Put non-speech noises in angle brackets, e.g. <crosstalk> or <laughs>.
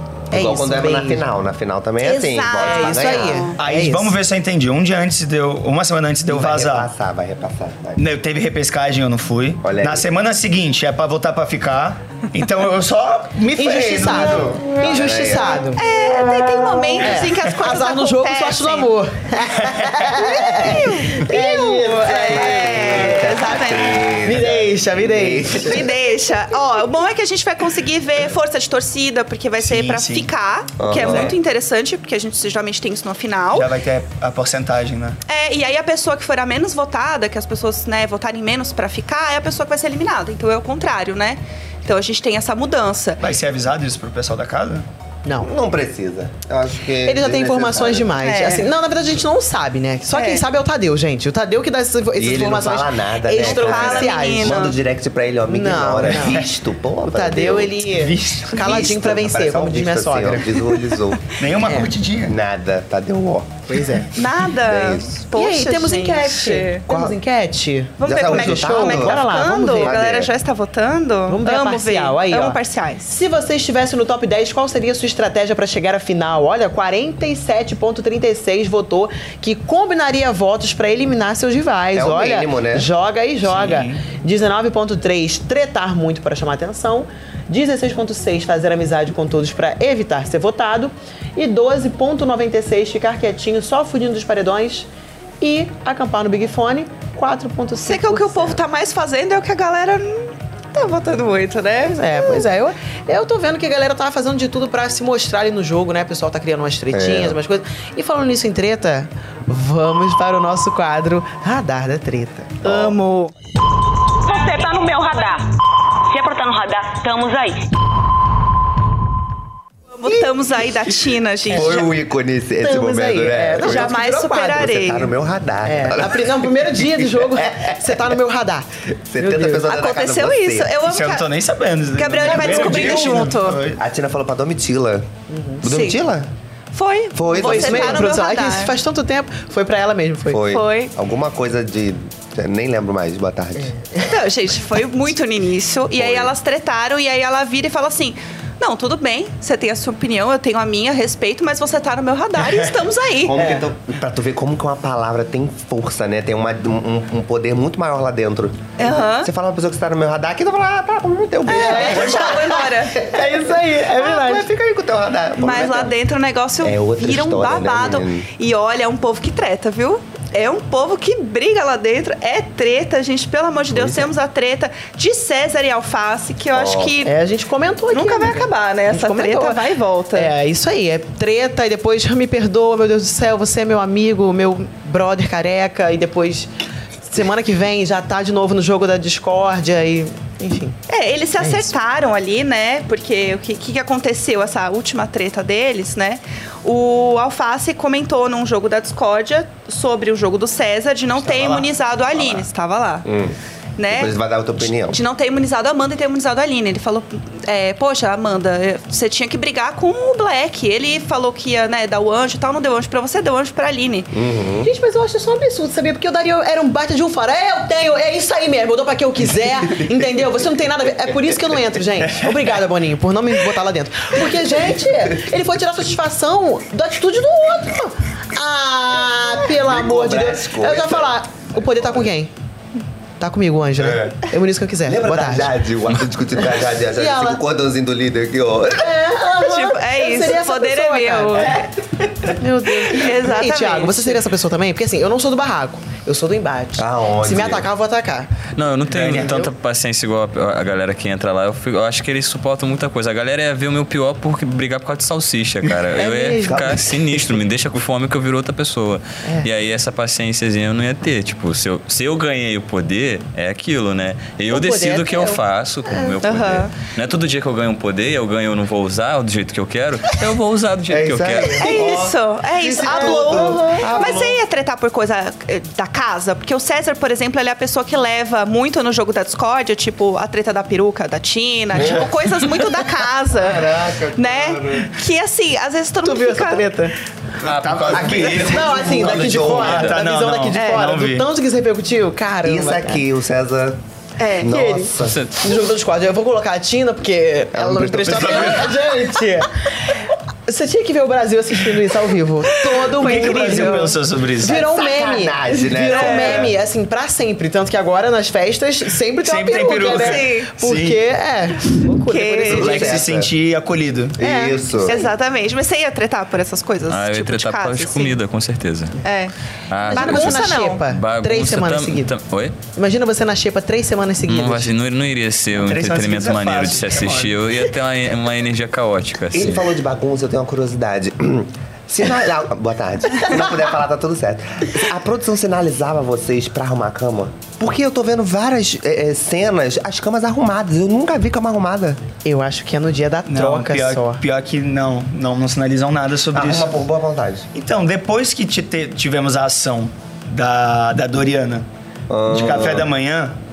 É Igual isso. quando é na beijo. final. Na final também é assim. Exato. voto pra É isso ganhar. aí. Aí é vamos ver se eu entendi. Um dia antes de eu. Uma semana antes de eu Vai vazar. repassar, vai repassar. vai. né, Teve repescagem, eu não fui. Olha Na aí. semana seguinte é pra voltar pra ficar. Então eu só me ferrei, Injustiçado. entendeu? Injustiçado. É, É, tá tem, tem momentos em que as coisas Ah. Azar no acontecem. jogo, sorte no amor. <laughs> É isso, é. É, exatamente. Me deixa, me deixa. Me deixa. Ó, o bom é que a gente vai conseguir ver força de torcida, porque vai ser Sim, pra sim. ficar, que é Aham. muito interessante, porque a gente geralmente tem isso no final. Já vai ter a porcentagem, né? É, e aí a pessoa que for a menos votada, que as pessoas, né, votarem menos pra ficar, é a pessoa que vai ser eliminada. Então é o contrário, né? Então a gente tem essa mudança. Vai ser avisado isso pro pessoal da casa? Não. Não precisa. Eu acho que. é Ele já tem informações desnecessário. demais. É. Assim, não, na verdade a gente não sabe, né? Só É. quem sabe é o Tadeu, gente. O Tadeu que dá essas, essas E ele não informações fala nada, Fala, né? extraoficiais. menino. Manda o direct pra ele, ó, me Não, ignora. não. Visto, pô. O Tadeu, ele. Visto. Caladinho pra vencer, um como diz minha sogra. assim, visualizou. É. Nenhuma curtidinha. Nada, Tadeu, ó. Pois é. Nada. É isso. E Poxa, aí, temos gente. enquete. Qual? Temos enquete? Vamos Já ver saiu como o é, que, resultado? como é que tá Bora lá, vamos ficando? ver. A galera já está votando? Vamos ver a Amo parcial, ver. aí, Amo ó. parciais. Se você estivesse no top 10, qual seria a sua estratégia pra chegar à final? Olha, 47,36 votou que combinaria votos pra eliminar seus rivais. É o Olha, mínimo, né? joga e joga. Sim. 19,3 tretar muito para chamar atenção. 16,6 fazer amizade com todos pra evitar ser votado. E 12,96 ficar quietinho só fugindo dos paredões e acampar no Big Fone. 4,5. Sei que o que o povo tá mais fazendo é o que a galera não tá votando muito, né? É, pois é. Eu, eu tô vendo que a galera tava fazendo de tudo pra se mostrar ali no jogo, né? O pessoal tá criando umas tretinhas, É. umas coisas. E falando nisso em treta, vamos para o nosso quadro Radar da Treta. Amo. Você tá no meu radar. Se é pra tá no radar, estamos aí. Amo, estamos aí da Tina, gente. Foi o ícone esse, esse Estamos momento, aí, né? é. Foi- Não, já- Jamais virou quadro, superarei. Você tá no meu radar. É, na, pri- não, primeiro dia do <laughs> jogo, você tá no meu radar. 70 Meu Deus. pessoas Aconteceu atacando você. isso. Eu amo. Isso eu não ca- tô nem sabendo. Gabriel Não vai lembro descobrindo disso. junto. um Foi. A Tina falou pra Domitila. Uhum. Domitila? Foi. Foi, Você isso tá mesmo, no meu produção. Ai, que radar. isso faz tanto tempo. Foi pra ela mesmo, foi. Foi. Foi. Alguma coisa de. Nem lembro mais. Boa tarde. É. Não, gente, foi muito no início. E aí elas tretaram, e aí ela vira e fala assim. Não, tudo bem, você tem a sua opinião, eu tenho a minha, respeito, mas você tá no meu radar e estamos aí. É. Como que tu- pra tu ver como que uma palavra tem força, né? Tem uma- um, um poder muito maior lá dentro. Aham. Você fala uma pessoa que está no meu radar, aqui tu fala, ah, tá, não tem um beijo. É, tchau, vou embora. É isso aí, é Ah, tu verdade. fica aí com o teu radar. Mas lá Vamos ver. então. dentro o negócio É outra vira um história, né, babado. menino? e olha, é um povo que treta, viu? É um povo que briga lá dentro. É treta, gente. Pelo amor de Deus, temos a treta de César e Alface, que eu acho que É, a gente comentou aqui. nunca vai né? acabar, né? A gente Essa treta comentou. vai e volta. É, isso aí. É treta e depois "Ah, me perdoa, meu Deus do céu, você é meu amigo, meu brother careca. E depois, semana que vem, já tá de novo no jogo da discórdia e. Enfim. É, eles se acertaram ali, né? Porque o que, que que aconteceu, essa última treta deles, né? O Alface comentou num jogo da discórdia sobre o jogo do César de não ter lá. imunizado a Aline. Estava lá. Né? Depois vai dar outra opinião. de não ter imunizado a Amanda e ter imunizado a Aline. Ele falou, é, poxa, Amanda, é, você tinha que brigar com o Black. Ele falou que ia né, dar o anjo e tal, não deu anjo pra você, deu anjo pra Aline. Uhum. Gente, mas eu acho isso um absurdo, sabia? Porque o Dario era um baita de um fora. É, eu tenho, é isso aí mesmo, eu dou pra quem eu <laughs> quiser, entendeu? Você não tem nada a ver. É por isso que eu não entro, gente. Obrigada, Boninho, por não me botar lá dentro. Porque, gente, ele foi tirar satisfação da atitude do outro. Ah, pelo amor de Deus. Eu já ia falar, o poder tá com quem? Tá comigo, Ângela. É. Eu me isso que eu quiser. Lembra Boa da tarde. Jade? O ato discutido com a Jade. A Jade E ela? É. fica o cordãozinho do líder aqui, ó. Aham, Tipo, é Uhum. eu isso, seria o essa poder pessoa, é meu. cara. Meu Deus. Exatamente. E, Thiago, você seria essa pessoa também? Porque assim, eu não sou do barraco, eu sou do embate. Aonde? Se me atacar, eu vou atacar. Não, eu não tenho Daniel. tanta paciência igual a, a galera que entra lá. Eu, fico- eu acho que eles suportam muita coisa. A galera ia ver o meu pior por brigar por causa de salsicha, cara. É eu ia mesmo? ficar sinistro, me deixa com fome que eu viro outra pessoa. É. E aí essa paciênciazinha eu não ia ter. Tipo, se eu, se eu ganhei o poder, é aquilo, né? Eu O poder decido é o que eu teu. faço com o meu poder. Aham. Não é todo dia que eu ganho um poder e eu ganho eu não vou usar do jeito que eu quero. Eu vou usar do jeito que eu isso aí. quero. É Uhum. isso, é isso. Hablou. Mas você ia tretar por coisa eh, da casa? Porque o César, por exemplo, ele é a pessoa que leva muito no jogo da discórdia, tipo a treta da peruca da Tina, É. tipo coisas muito da casa. Caraca. Né? Que assim, às vezes todo Tu mundo viu fica. essa treta? Ah, por causa Tá Aqui. Não, assim, daqui de Jogo, fora, tá? da Não, visão não. daqui de É, fora, não vi. do tanto que isso repercutiu, cara. Isso aqui, o César. É. Nossa. Você- No Um jogo do Discord, eu vou colocar a Tina, porque ela, não me prestou atenção. <laughs> Gente! Você tinha que ver o Brasil assistindo isso ao vivo. Todo O mundo. que, que o Brasil pensou sobre isso? Virou um meme. Sacanagem, né? Virou um É. meme, assim, pra sempre. Tanto que agora nas festas sempre tem Sempre uma tem peruca, peruca. né? Sim. Porque, Sim. é, loucura. Que- por isso O que- Lex se Certa. sentir acolhido. É, Isso. Exatamente. Mas você ia tretar por essas coisas? Ah, eu ia tipo, de tretar por casa, causa de assim? comida, com certeza. É. Ah, Imagina Bagunça você na não. xepa, bagunça três semanas tam- seguidas. tam- Oi? Imagina você na xepa três semanas seguidas. Não, assim, não, não iria ser um Três horas entretenimento seguidas é maneiro de fácil, se assistir. Eu ia ter uma, uma energia caótica, assim. Ele falou de bagunça, eu tenho uma curiosidade. <clears throat> Sinal... Ah, Boa tarde. Se não puder falar, tá tudo certo. A produção sinalizava vocês pra arrumar a cama? Porque eu tô vendo várias eh, eh, cenas, as camas arrumadas. Eu nunca vi cama arrumada. Eu acho que é no dia da Não, troca pior, só. pior que não, não, não sinalizam nada sobre Arruma isso. por Ah, boa vontade. Então, depois que ti- te- tivemos a ação da, da Doriana Ah. de café da manhã,